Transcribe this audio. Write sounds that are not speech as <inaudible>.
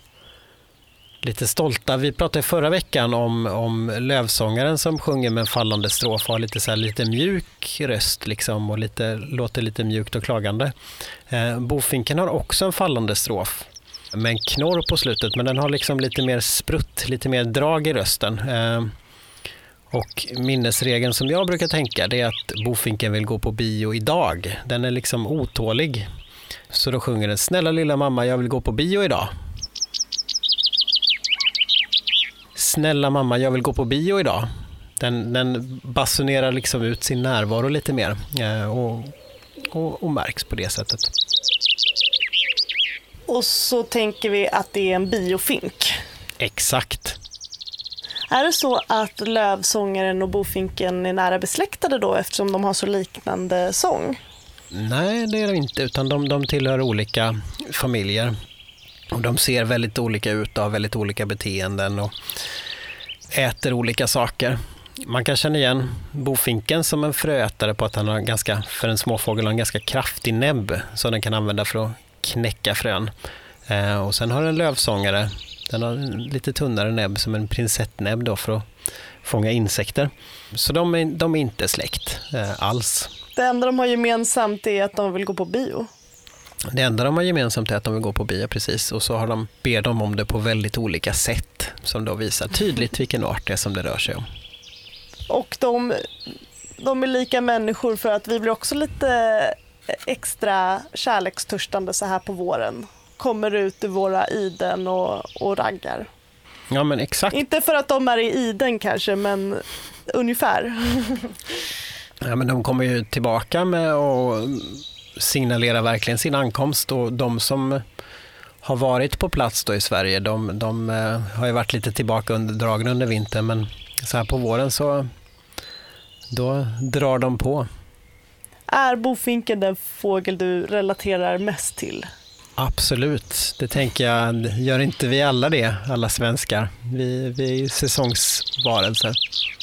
lite stolta. Vi pratade förra veckan om, om lövsångaren som sjunger med en fallande strof och har lite, så här, lite mjuk röst liksom och lite, låter lite mjukt och klagande. Eh, bofinken har också en fallande strof med en knorr på slutet men den har liksom lite mer sprutt, lite mer drag i rösten. Eh, och minnesregeln som jag brukar tänka det är att bofinken vill gå på bio idag. Den är liksom otålig. Så då sjunger den Snälla lilla mamma, jag vill gå på bio idag. Snälla mamma, jag vill gå på bio idag. Den, den basunerar liksom ut sin närvaro lite mer eh, och, och, och märks på det sättet. Och så tänker vi att det är en biofink. Exakt. Är det så att lövsångaren och bofinken är nära besläktade då eftersom de har så liknande sång? Nej, det är de inte, utan de, de tillhör olika familjer. Och de ser väldigt olika ut och har väldigt olika beteenden och äter olika saker. Man kan känna igen bofinken som en fröätare på att han har ganska, för en småfågel har en ganska kraftig näbb som den kan använda för att knäcka frön. Eh, och sen har den lövsångare, den har en lite tunnare näbb som en prinsettnäbb då för att fånga insekter. Så de är, de är inte släkt eh, alls. Det enda de har gemensamt är att de vill gå på bio. Det enda de har gemensamt är att de vill gå på bio precis och så har de, ber de om det på väldigt olika sätt som då visar tydligt <laughs> vilken art det är som det rör sig om. Och de, de är lika människor för att vi blir också lite extra kärlekstörstande så här på våren. Kommer ut ur våra iden och, och raggar. Ja men exakt. Inte för att de är i iden kanske, men ungefär. <laughs> Ja, men de kommer ju tillbaka med att signalera verkligen sin ankomst och de som har varit på plats då i Sverige, de, de eh, har ju varit lite tillbaka under, dragna under vintern men så här på våren så då drar de på. Är bofinken den fågel du relaterar mest till? Absolut, det tänker jag. Gör inte vi alla det, alla svenskar? Vi, vi är ju säsongsvarelser.